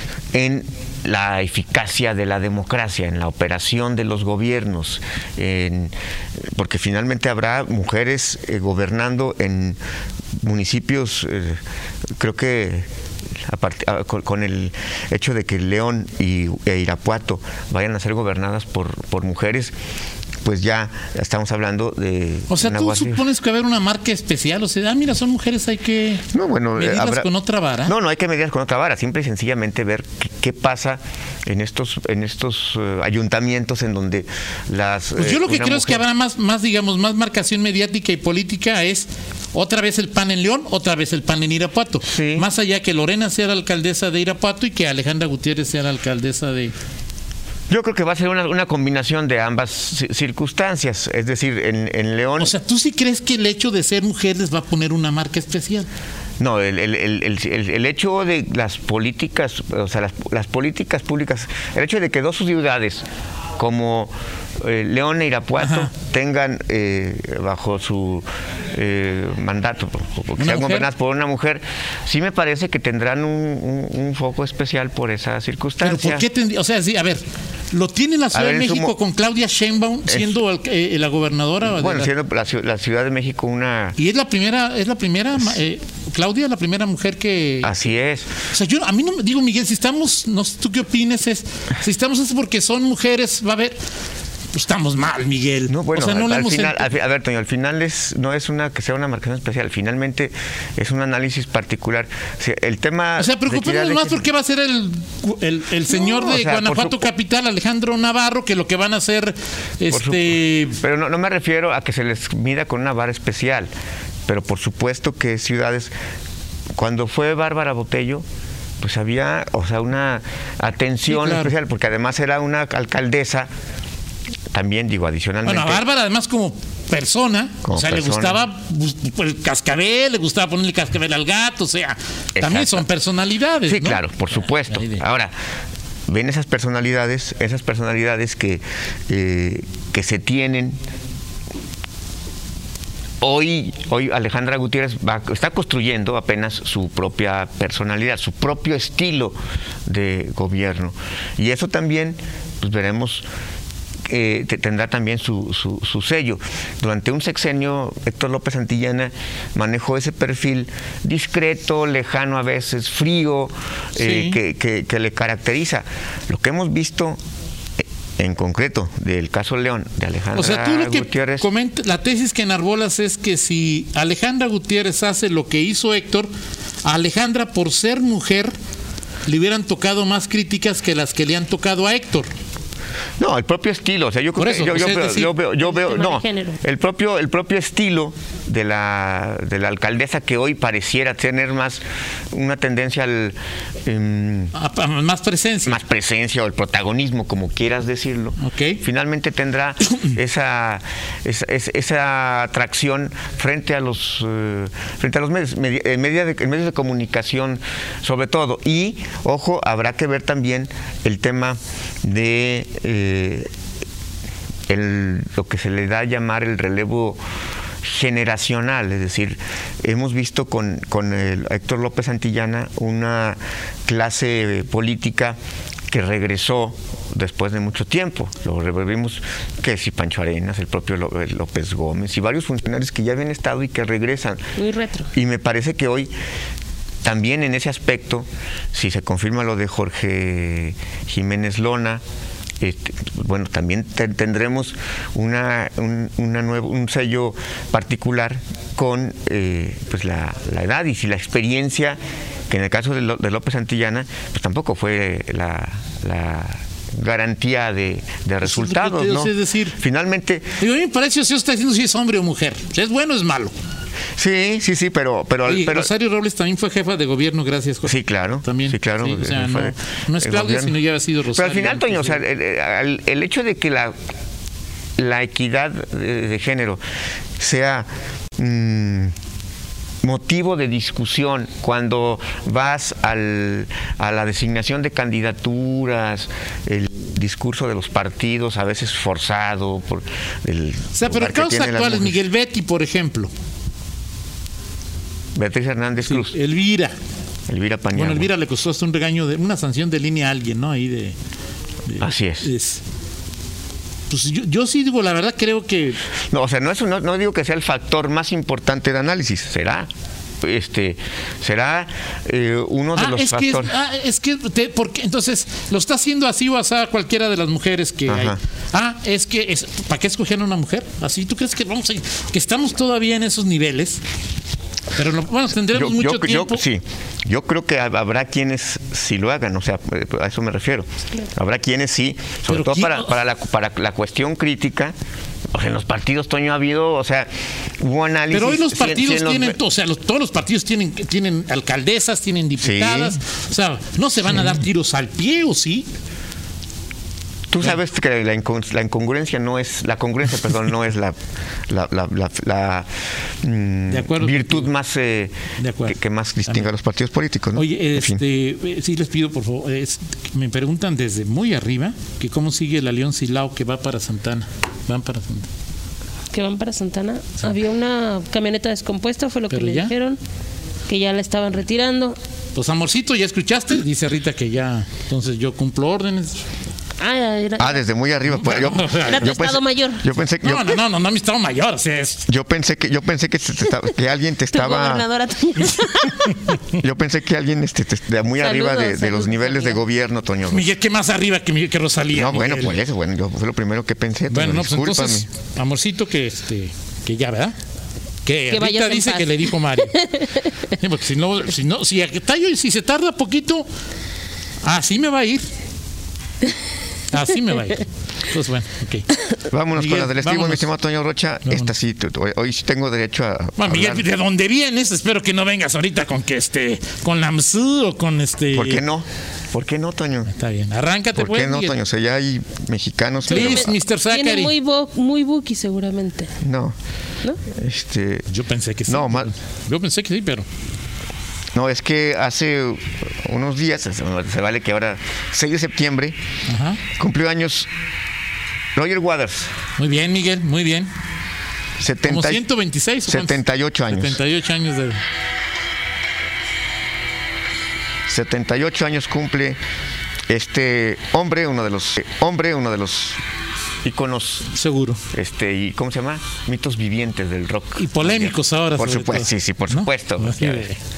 en la eficacia de la democracia, en la operación de los gobiernos, en- porque finalmente habrá mujeres eh, gobernando en municipios, eh, creo que a part- a- con, con el hecho de que León y e Irapuato vayan a ser gobernadas por, por mujeres, pues ya estamos hablando de... O sea, una tú aguas- supones que va a haber una marca especial. O sea, ah, mira, son mujeres, hay que no, bueno, eh, medirlas habrá- con otra vara. No, no hay que medirlas con otra vara, simple y sencillamente ver qué, qué pasa en estos en estos eh, ayuntamientos en donde las Pues eh, yo lo que una creo es que mujer- habrá más, más, digamos, más marcación mediática y política es otra vez el PAN en León, otra vez el PAN en Irapuato. Sí. Más allá que Lorena sea la alcaldesa de Irapuato y que Alejandra Gutiérrez sea la alcaldesa de... Yo creo que va a ser una, una combinación de ambas ci- circunstancias, es decir, en, en León O sea, ¿tú sí crees que el hecho de ser mujer les va a poner una marca especial? No, el, el- el- el- el- el hecho de las políticas, o sea, las, las políticas públicas, el hecho de que dos ciudades como eh, León e Irapuato Ajá. tengan eh, bajo su eh, mandato, porque ¿Una sean mujer? gobernadas por una mujer, sí me parece que tendrán un, un- un foco especial por esa Pero circunstancia. ¿por qué tendría? O sea, sí, a ver, lo tiene la Ciudad ver, de en su México mo- con Claudia Sheinbaum siendo al- eh, la gobernadora. de Bueno, la- siendo la, ciu- la Ciudad de México una... Y es la primera, es la primera, ma- eh, Claudia, la primera mujer que... Así es. O sea, yo a mí no me digo, Miguel, si estamos, no sé tú qué opines, es, si estamos es porque son mujeres, va a haber, pues estamos mal, Miguel. No, bueno, o sea, no al, lo al hemos final, ent- al fi- a ver, Toño, al final es, no es una que sea una marcación especial, finalmente es un análisis particular. O sea, el tema. O sea, ah, de equidad preocupémonos de más género- porque va a ser el, el, el señor No, o de sea, por Guanajuato supu- Capital, Alejandro Navarro, que lo que van a hacer, por su- este... Pero no, no me refiero a que se les mida con una vara especial, pero por supuesto que ciudades. Cuando fue Bárbara Botello, pues había, o sea, una atención Sí, claro. especial, porque además era una alcaldesa, también digo, adicionalmente. Bueno, a Bárbara, además, como persona, Como o sea, le persona. gustaba bus- el cascabel, le gustaba ponerle cascabel al gato, o sea, también Exacto. son personalidades. Sí, ¿no? claro, por supuesto. ahí de- Ahora, ven esas personalidades, esas personalidades que, eh, que se tienen. Hoy, hoy Alejandra Gutiérrez va- está construyendo apenas su propia personalidad, su propio estilo de gobierno. Y eso también, pues veremos, eh, te- tendrá también su, su- su sello. Durante un sexenio, Héctor López Santillana manejó ese perfil discreto, lejano a veces, frío, eh, Sí. que, que- que le caracteriza. Lo que hemos visto eh, en concreto del caso León, de Alejandra O sea, tú lo que Gutiérrez. comenta- la tesis que enarbolas es que si Alejandra Gutiérrez hace lo que hizo Héctor, a Alejandra por ser mujer le hubieran tocado más críticas que las que le han tocado a Héctor. No, el propio estilo. O sea, yo Por creo eso, que yo, o yo sea, es veo, decir, este yo veo, yo el veo- tema de no, género. el propio, el propio estilo de la, de la alcaldesa que hoy pareciera tener más una tendencia al em, A- a más presencia. más presencia o el protagonismo, como quieras decirlo, Ok. finalmente tendrá esa, esa, es- esa atracción frente a los eh, frente a los medios, medi- eh, media de- medios de comunicación sobre todo. Y, ojo, habrá que ver también el tema de eh, el- lo que se le da a llamar el relevo generacional, es decir, hemos visto con, con el Héctor López Antillana una clase eh, política que regresó después de mucho tiempo. Lo revivimos que si Pancho Arenas, el propio Ló- el López Gómez y varios funcionarios que ya habían estado y que regresan. Muy retro. Y me parece que hoy también en ese aspecto, si se confirma lo de Jorge Jiménez Lona, este, bueno, también te- tendremos una, un, una nueva- un sello particular con eh, pues la, la edad y si la experiencia, que en el caso de, Ló- de López Santillana, pues tampoco fue la, la garantía de, de resultados. digo, ¿no? sí, es decir- finalmente, Digo, a mí me parece si está diciendo si es hombre o mujer. Si es bueno o es malo. sí, sí, sí, pero, pero, Oye, pero Rosario Robles también fue jefa de gobierno, gracias, Jorge. Pues Sí, claro. También. Sí, claro. Sí, o sea, eh, no, fue no es el Claudia, gobierno. sino ya ha sido Pero Rosario. pues, al final, Toño, o sea, entonces, el, el- al- el hecho de que la, la equidad de, de género sea mm, motivo de discusión cuando vas al- a la designación de candidaturas, el discurso de los partidos a veces forzado por el O sea, pero lugar que causas tienen las actuales, mujeres. Miguel Betty, por ejemplo, Beatriz Hernández Cruz, Elvira. Elvira Pañagua. eh, Bueno, Elvira le costó hasta un regaño, de una sanción de línea a alguien, ¿no? Ahí de. de- Así es. Pues yo, yo sí digo, la verdad creo que. No, o sea, no, es, no, no digo que sea el factor más importante de análisis, será. Este, será eh, uno de Ah, los es que, es, factores. ah, es que te- porque, entonces lo está haciendo así o así cualquiera de las mujeres que hay. Ajá. Ah, es que es, ¿para qué escogieron a una mujer? Así tú crees que vamos a, que estamos todavía en esos niveles. Pero no- bueno, tendremos mucho tiempo. sí, yo creo que hab- habrá quienes sí lo hagan, o sea, eh, a eso me refiero. Habrá quienes sí, Pero sobre todo ¿quién- para, para, la, para la cuestión crítica. O sea, en los partidos, Toño, ha habido, o sea, hubo análisis. Pero hoy los sí, partidos sí, en los- tienen, o sea, los- todos los partidos tienen, tienen alcaldesas, tienen diputadas, o sea, no se van a dar tiros al pie, ¿o sí? Tú sabes que la, incon- la incongruencia no es, la congruencia, perdón, no es la, la, la- la- la, mm, De acuerdo. virtud más eh, De acuerdo. que, que más distingue a los partidos políticos. ¿no? Oye, En fin. este, eh, sí les pido por favor, es- me preguntan desde muy arriba que cómo sigue la León Silao que va para Santana, van para Santana. que van para Santana. Había una camioneta descompuesta, fue lo que ¿Pero le ya? dijeron, que ya la estaban retirando. Pues amorcito, ¿ya escuchaste? Dice Rita que ya, entonces yo cumplo órdenes. Ah, era- Ah, desde muy arriba. pues, yo, Era tu estado mayor. Yo pensé, No, yo, no, no, no, no, mi estado mayor, o sea, es- yo pensé que, yo pensé que, se te estaba- que alguien te tu estaba, gobernadora Toño. yo pensé que alguien este, te- de muy Saludos, arriba de, de saludos, los niveles de amiga. gobierno, Toño. Miguel, ¿qué más arriba que, Miguel- que Rosalía? no, bueno, Miguel? pues eso, bueno, yo fue lo primero que pensé. Toño, Bueno, no, pues discúlpame. entonces, amorcito, que este, que ya, ¿verdad? Que, Que Rita vayas en dice paz. que le dijo Mario. Sí, porque si no, si no, si, a Tayo, si se tarda poquito, así me va a ir. Así me va a ir. Entonces, bueno, ok. Vámonos Miguel, con la del estribo, mi vámonos. estimado Toño Rocha. Esta Vámonos. sí, tu- tu- hoy, hoy sí tengo derecho a. a Bueno, Miguel, hablar. ¿de dónde vienes? Espero que no vengas ahorita con que este, con la MSU o con este. ¿Por qué no? ¿Por qué no, Toño? Está bien, arráncate, ¿Por qué pues. no, Miguel. Toño? O sea, ya hay mexicanos. pero- Please, Mr. Tiene Zachary. muy, bo- muy buki seguramente, No. ¿no? Este, Yo pensé que sí. No, mal- Yo pensé que sí, pero. no, es que hace unos días, se, se vale que ahora, 6 de septiembre, Ajá. cumplió años Roger Waters, Muy bien, Miguel, muy bien. 70, Como 126 o cuántos? 78 años. 78 años de. 78 años cumple este hombre, uno de los eh, hombre, uno de los íconos Seguro. este y cómo se llama mitos vivientes del rock Y polémicos ahora. por sobre supuesto todo, sí sí por ¿no? supuesto Así Ya de- ves.